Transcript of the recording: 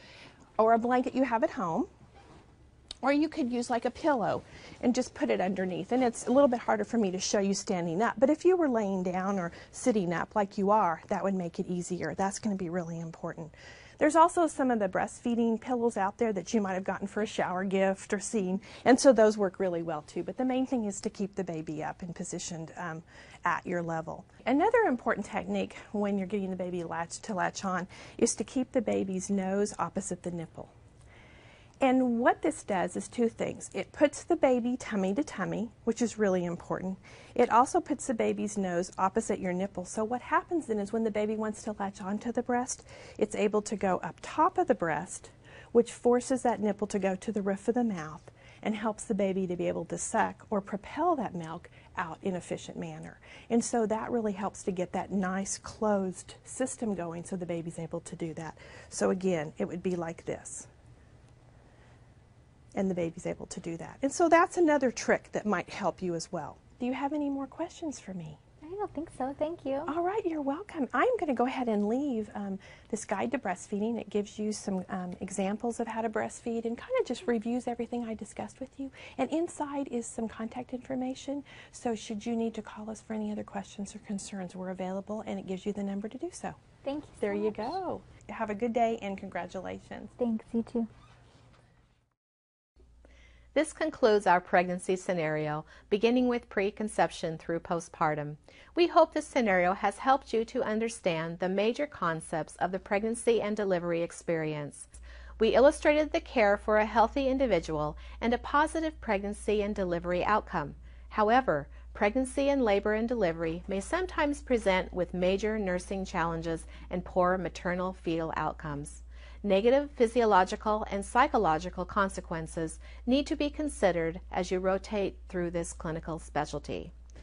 or a blanket you have at home or you could use like a pillow and just put it underneath. And it's a little bit harder for me to show you standing up. But if you were laying down or sitting up like you are, that would make it easier. That's going to be really important. There's also some of the breastfeeding pillows out there that you might have gotten for a shower gift or seen, and so those work really well too. But the main thing is to keep the baby up and positioned um, at your level. Another important technique when you're getting the baby latch to latch on is to keep the baby's nose opposite the nipple. And what this does is two things. It puts the baby tummy to tummy, which is really important. It also puts the baby's nose opposite your nipple. So what happens then is when the baby wants to latch onto the breast, it's able to go up top of the breast, which forces that nipple to go to the roof of the mouth and helps the baby to be able to suck or propel that milk out in efficient manner. And so that really helps to get that nice closed system going so the baby's able to do that. So again, it would be like this and the baby's able to do that. And so that's another trick that might help you as well. Do you have any more questions for me? I don't think so. Thank you. All right, you're welcome. I'm going to go ahead and leave um, this guide to breastfeeding. It gives you some um, examples of how to breastfeed and kind of just reviews everything I discussed with you. And inside is some contact information. So, should you need to call us for any other questions or concerns, we're available and it gives you the number to do so. Thank you. So there much. you go. Have a good day and congratulations. Thanks, you too. This concludes our pregnancy scenario, beginning with preconception through postpartum. We hope this scenario has helped you to understand the major concepts of the pregnancy and delivery experience. We illustrated the care for a healthy individual and a positive pregnancy and delivery outcome. However, pregnancy and labor and delivery may sometimes present with major nursing challenges and poor maternal fetal outcomes. Negative physiological and psychological consequences need to be considered as you rotate through this clinical specialty.